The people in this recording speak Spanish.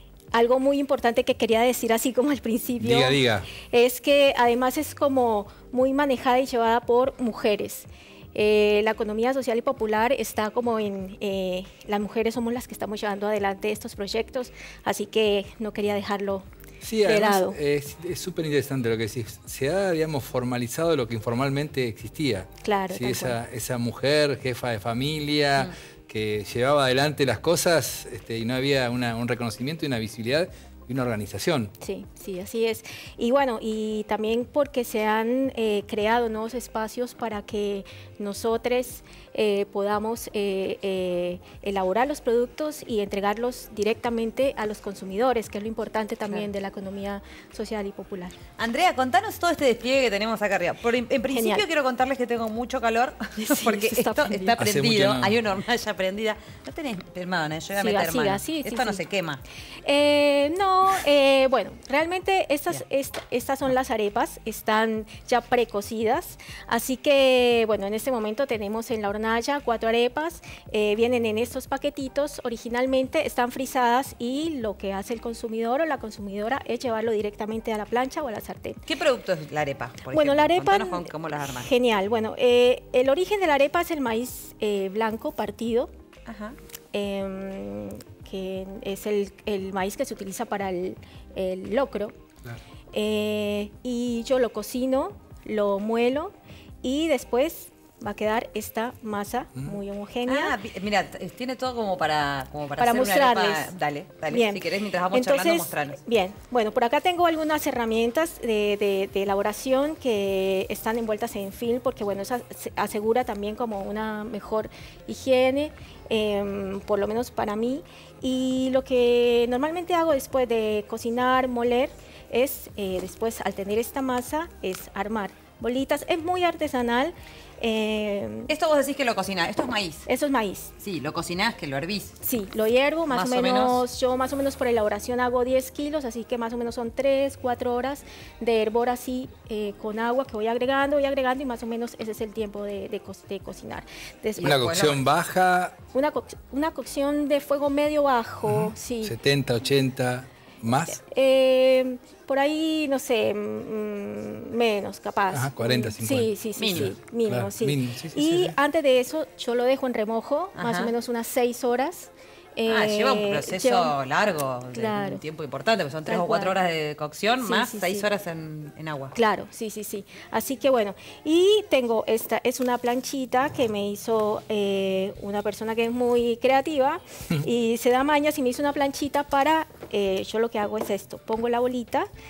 algo muy importante que quería decir así como al principio Diga, diga. es que además es como muy manejada y llevada por mujeres. Eh, la economía social y popular está como en, eh, las mujeres somos las que estamos llevando adelante estos proyectos, así que no quería dejarlo Sí, de además es súper interesante lo que decís. Se ha, digamos, formalizado lo que informalmente existía. Claro, Sí, esa, esa mujer, jefa de familia, Mm. que llevaba adelante las cosas este, y no había una- un reconocimiento y una visibilidad y una organización. Sí, sí, así es. Y bueno, y también porque se han eh, creado nuevos espacios para que nosotros eh, podamos eh, eh, elaborar los productos y entregarlos directamente a los consumidores, que es lo importante también Claro. de la economía social y popular. Andrea, contanos todo este despliegue que tenemos acá arriba. Por- en, en principio Genial. quiero contarles que tengo mucho calor, porque esto está esto prendido. está prendido, hay una hornalla prendida. No tenés hermano, yo voy a Siga, meter siga, mano. sí, sí, Esto no sí. se quema. Eh, no, eh, bueno, realmente estas, est- estas son las arepas, están ya precocidas, así que bueno, en este momento tenemos en la hornalla cuatro arepas, eh, vienen en estos paquetitos, originalmente están frisadas y lo que hace el consumidor o la consumidora es llevarlo directamente a la plancha o a la sartén. ¿Qué producto es la arepa? por Bueno, ejemplo? la arepa... Contanos con- cómo las arman. Genial, bueno, eh, el origen de la arepa es el maíz eh, blanco partido, Ajá. em, que es el, el maíz que se utiliza para el, el locro. Eh, y yo lo cocino, lo muelo y después va a quedar esta masa muy homogénea. Ah, mira, t- tiene todo como para, como para, para hacer una arepa. mostrarles. Dale, dale. Bien. Si querés, mientras vamos charlando, Entonces, mostrarnos. Bien, bueno, por acá tengo algunas herramientas de, de- de elaboración que están envueltas en film porque, bueno, eso ase- asegura también como una mejor higiene, em, por lo menos para mí. Y lo que normalmente hago después de cocinar, moler, es eh, después, al tener esta masa, es armar bolitas. Es muy artesanal. em, Esto vos decís que lo cocinás, esto es maíz. eso es maíz. Sí, lo cocinás, que lo hervís. Sí, lo hiervo más, Más o o menos, yo más o menos por elaboración hago 10 kilos, así que más o menos son 3, 4 horas de hervor así eh, con agua que voy agregando, voy agregando y más o menos ese es el tiempo de, de co- de cocinar. Después- Una Bueno, cocción baja, una, co- una cocción de fuego medio bajo, sí. 70, 80, más. Eh, por ahí, no sé, mm, menos capaz. Ajá, 40, Mm, 50. Sí, sí, sí, Mínimo. sí, mínimo, Claro, sí. mínimo, sí, sí, y sí, sí. antes de eso yo lo dejo en remojo, más Ajá. o menos unas 6 horas. Ah, lleva un Eh, proceso lleva- largo, de un tiempo importante, porque son tres o cuatro horas de cocción, Sí, más sí, seis sí. horas en, en agua. Claro, sí, sí, sí. Así que bueno, y tengo esta, es una planchita que me hizo eh, una persona que es muy creativa y se da mañas y me hizo una planchita para, eh, yo lo que hago es esto, pongo la bolita